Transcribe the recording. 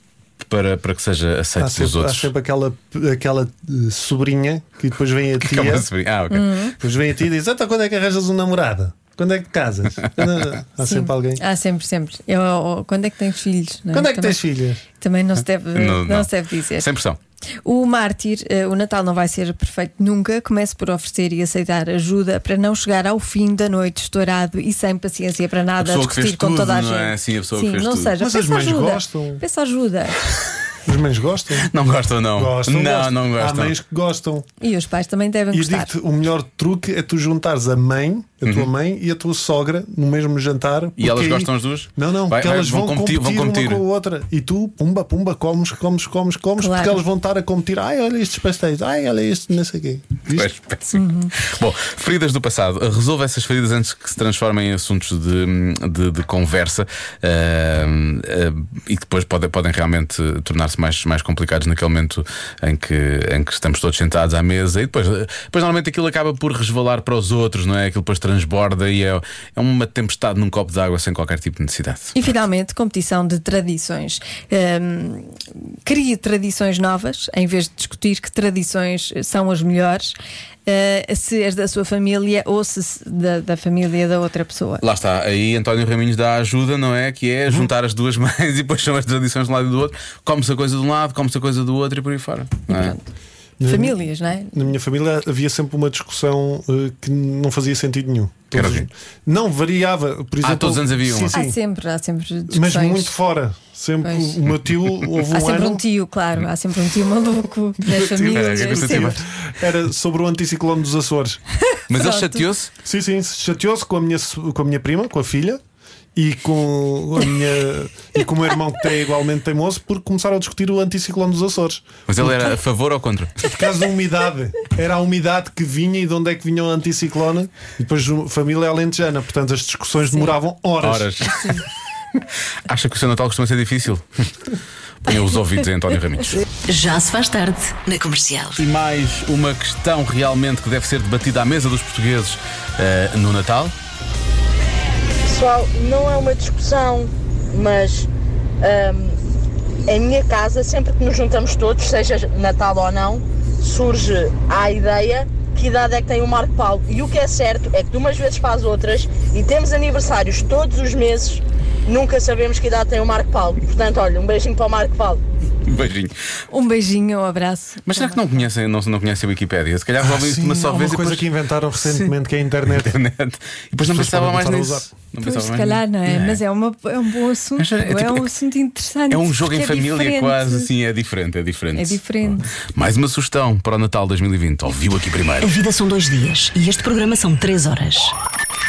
para, para que seja aceito Há pelos sempre, há outros. sempre aquela, aquela eh, sobrinha que depois vem a Que tia. acaba de se brin- Ah, ok. Hum, Depois Hum? vem a ti e diz: Então, quando é que arranjas um namorado? Quando é que te casas? Há Sim. sempre alguém. Ah, Há sempre, sempre. Eu, eu- quando é que tens filhos? não Quando é que Também- tens filhas? Também não se deve, Não, não, não. se deve dizer. Sem pressão. O mártir, eh, o Natal não vai ser perfeito nunca. Comece por oferecer e aceitar ajuda para não chegar ao fim da noite estourado e sem paciência para nada, A a pessoa que fez discutir com tudo, toda a não gente. é? Sim, a pessoa que fez não tudo. seja. Mas peça as mães ajuda. gostam. Peça ajuda. Os mães gostam? Não gostam, não. não, Gostam, gostam. não Há gostam. mães que gostam. E os pais também devem E gostar. digo-te: o melhor truque é tu juntares a mãe, a tua mãe e a tua sogra no mesmo jantar. porque Uhum. elas aí- gostam as duas? Não, não, Vai- porque vai- elas vão vão, competir- competir, vão competir. uma com a outra. E tu, pumba, pumba, comes, comes, comes, comes, Claro. porque elas vão estar a competir. Ai, olha estes pastéis, ai, olha este, não sei o quê. Viste? Pois, péssimo. Bom, feridas do passado. Resolva essas feridas antes que se transformem em assuntos de, de- de conversa ahm, ahm, e que depois pode- podem realmente tornar-se mais, mais complicados naquele momento em que, em que estamos todos sentados à mesa e depois, eh, depois normalmente aquilo acaba por resvalar para os outros, não é? Aquilo depois transborda e é, é uma tempestade num copo de água sem qualquer tipo de necessidade. E finalmente, competição de tradições. Hum, crie tradições novas, em vez de discutir que tradições são as melhores, eh, se és da sua família ou se se- da, da família da outra pessoa. Lá está, aí António Raminhos dá ajuda, não é? Que é juntar as duas mães e depois são as tradições de um lado e do outro, come-se a coisa de um lado, come-se a coisa do outro e por aí fora. não é? Famílias, não é? Na minha família havia sempre uma discussão eh, que não fazia sentido nenhum. Todos- não, variava. Por exemplo, Sim, sim. Há sempre, há sempre Mas Ah, discussões. muito fora. Sempre Pois. o meu tio houve Há um sempre ano. um tio, claro, há sempre um tio maluco nas famílias. sempre. Era sobre o anticiclone dos Açores. Mas ele Pronto. chateou-se? Sim, sim, chateou-se com a minha, so- com a minha prima, com a filha. E com, a minha, e com o meu irmão que é igualmente teimoso Porque começaram a discutir o anticiclone dos Açores Mas ele era a favor ou contra? Por causa da umidade Era a umidade que vinha e de onde é que vinha o anticiclone E depois a família é alentejana Portanto as discussões demoravam horas, Horas. Acha que o seu Natal costuma ser difícil? Ponha os ouvidos em António Raminhos. Já se faz tarde na comercial. E mais uma questão realmente que deve ser debatida à mesa dos portugueses eh, no Natal. Pessoal, não é uma discussão, mas hum, em minha casa, sempre que nos juntamos todos, seja Natal ou não, surge a ideia que idade é que tem o Marco Paulo. E o que é certo é que de umas vezes para as outras, e temos aniversários todos os meses, nunca sabemos que idade tem o Marco Paulo. Portanto, olha, um beijinho para o Marco Paulo. Um beijinho. Um beijinho, um abraço. Mas será que não conhecem, não, não conhecem a Wikipédia? Se calhar resolvem isso de uma só há uma vez coisa e depois... que inventaram recentemente que é a internet. E depois não As pessoas pensava podem mais começar a nisso. usar. Não Pois, pensava se mais calhar nisso. não é, mas é, uma, é um bom assunto. Mas é- é é, tipo- um assunto interessante. É um jogo em porque é família, diferente. quase assim, é diferente, é diferente. É diferente. Mais uma sugestão para o Natal 2020. Ouviu aqui A primeiro. vida são dois dias e este programa são três horas.